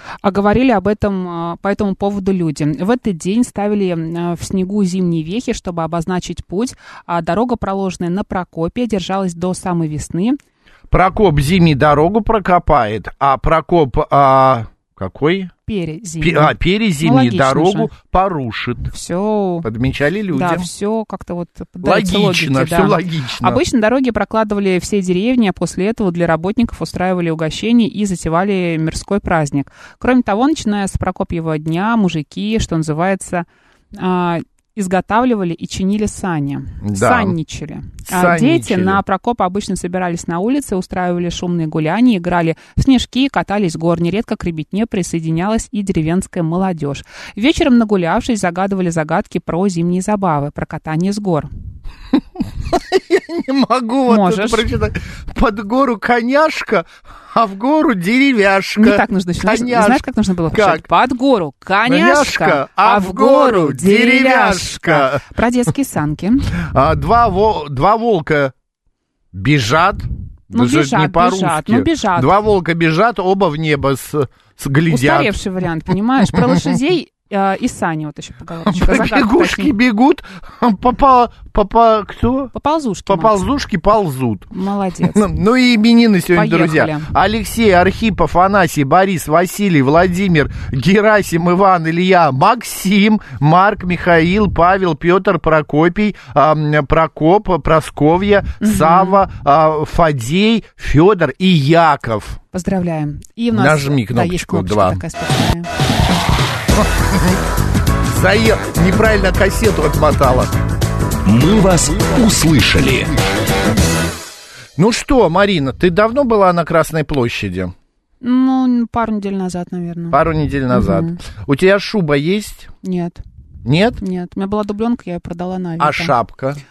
А говорили об этом э, по этому поводу люди. В этот день ставили э, в снегу зимние вехи, чтобы обозначить путь. А дорога, проложенная на Прокопия, держалась до самой весны. Прокоп зимней дорогу прокопает, а Прокоп... а, какой? Пе- Перезимней. а, перезимней логично дорогу же. порушит. Все Подмечали люди. Да, все как-то вот поддается логично, логике, все да. логично. Обычно дороги прокладывали все деревни, а после этого для работников устраивали угощения и затевали мирской праздник. Кроме того, начиная с Прокопьева дня, мужики, что называется, а, изготавливали и чинили сани. Да. Санничали. А Дети Санничали. на Прокопа обычно собирались на улице, устраивали шумные гуляния, играли в снежки, катались в гор. Нередко к ребятне присоединялась и деревенская молодежь. Вечером, нагулявшись, загадывали загадки про зимние забавы, про катание с гор. Не могу вот Можешь. это прочитать. Под гору коняшка, а в гору деревяшка. Не так нужно начинать. Коняшка. Знаешь, как нужно было Как? включать? Под гору коняшка, а в гору деревяшка. Про детские санки. А, два, во- два волка бежат. Ну, Даже бежат, не по-русски. бежат, ну, бежат. Два волка бежат, оба в небо с, с глядят. Устаревший вариант, понимаешь? Про лошадей э, и сани вот еще поговорочка. Загадка Бегушки такие. бегут, попа, попа, кто? Поползушки. Макс. Поползушки ползут. Молодец. Ну, Ну и именины сегодня, Поехали. друзья. Алексей, Архип, Афанасий, Борис, Василий, Владимир, Герасим, Иван, Илья, Максим, Марк, Михаил, Павел, Петр, Прокопий, а, м, Прокоп, Просковья, Сава, а, Фадей, Федор и Яков. Поздравляем. И у нас, Нажми да, есть кнопочку кнопочка «два». такая специальная. Заел, неправильно кассету отмотала. «Мы вас услышали». Ну что, Марина, ты давно была на Красной площади? Ну, пару недель назад, наверное. Пару недель назад. У тебя шуба есть? Нет, Нет? нет. У меня была дубленка, я ее продала на Авито. А шапка?